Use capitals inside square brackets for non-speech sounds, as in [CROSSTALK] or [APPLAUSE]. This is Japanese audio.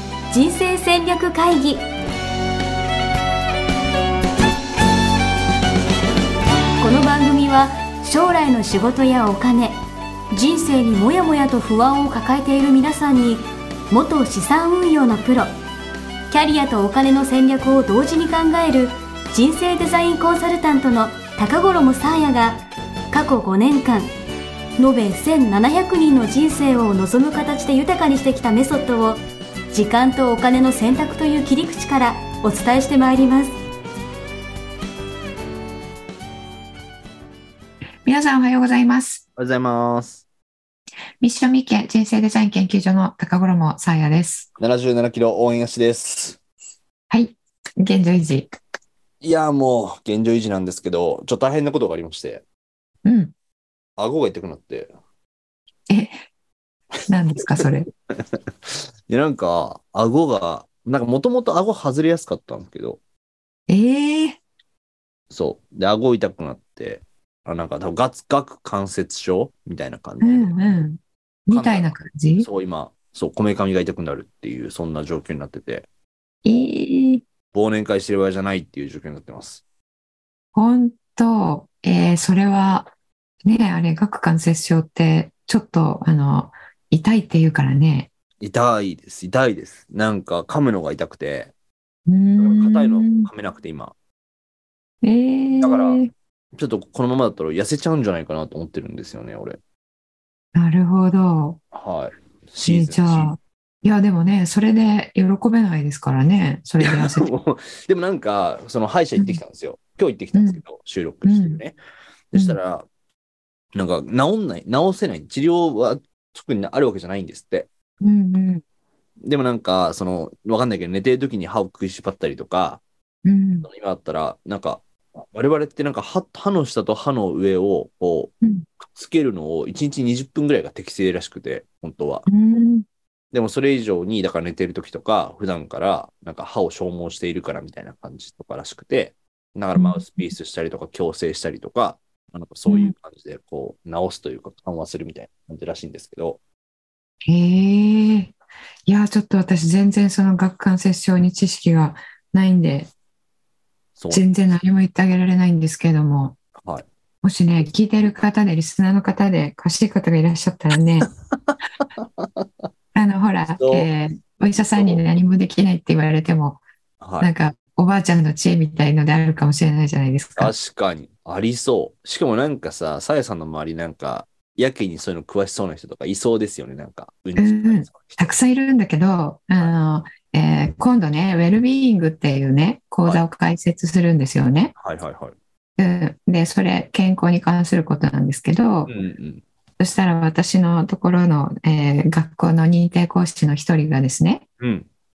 人生戦略会議この番組は将来の仕事やお金人生にもやもやと不安を抱えている皆さんに元資産運用のプロキャリアとお金の戦略を同時に考える人生デザインコンサルタントの高頃もさあやが過去5年間延べ1700人の人生を望む形で豊かにしてきたメソッドを時間とお金の選択という切り口からお伝えしてまいります皆さんおはようございます。おはようございます。ミッションミッケ人生デザイン研究所の高衣さあやです。 77キロ応援足です。はい。現状維持。いやー、もう、現状維持なんですけど、ちょっと大変なことがありまして、うん。顎が痛くなって。何ですか、それ。 [LAUGHS] で、なんか、顎が、なんか、もともと顎外れやすかったんですけど、ええそう。で、顎痛くなって、あなんか、多分ガツガク関節症みたいな感うじで、んうん。みたいな感じそう、今、そう、こめかみが痛くなるっていう、そんな状況になってて、ええ忘年会してる場合じゃないっていう状況になってます。本当えー、それは、ね、あれ、顎関節症って、ちょっと、あの、痛いって言うからね。痛いです、痛いです。なんか、噛むのが痛くて、うーん。硬いの噛めなくて、今。ええだからちょっとこのままだったら痩せちゃうんじゃないかなと思ってるんですよね、俺。なるほど。はい。えシーズン。じゃあ、いや、でもね、それで喜べないですからね。それで痩シせ [LAUGHS] ーズンでもなんか、その歯医者行ってきたんですよ。今日行ってきたんですけど、収録してるね。うんそしたら、なんか治んない、治せない、治療は特にあるわけじゃないんですって。うんうん。でもなんか、その、わかんないけど、寝てる時に歯を食いしばったりとか、うん今だったら、なんか、我々ってなんか歯歯の下と歯の上をこううんくっつけるのを1日20分ぐらいが適正らしくて、本当は。うんでもそれ以上に、だから寝てる時とか、普段からなんか歯を消耗しているからみたいな感じとからしくて、だからマウスピースしたりとか矯正したりとか、なんかそういう感じでこう直すというか緩和するみたいな感じらしいんですけど、へえ。いや、ちょっと私、全然その顎関節症に知識がないんで、そう。全然何も言ってあげられないんですけれども、はい。もしね、聞いてる方で、リスナーの方で、詳しい方がいらっしゃったら [LAUGHS] ね、あの、ほら、そうえーお医者さんに何もできないって言われても、は。ないんか、おばあちゃんの知恵みたいのであるかもしれないじゃないですか。確かに、ありそう。しかもなんかさ、さやさんの周りなんか、やけにそういうの詳しそうな人とかいそうですよね、なんか。うんたくさんいるんだけど、あの、えー今度ね、ウェルビーイングっていうね、講座を開設するんですよね。はいはいはい。うん、で、それ、健康に関することなんですけどう、んうん。そしたら私のところの、えー学校の認定講師の一人がですね、うん。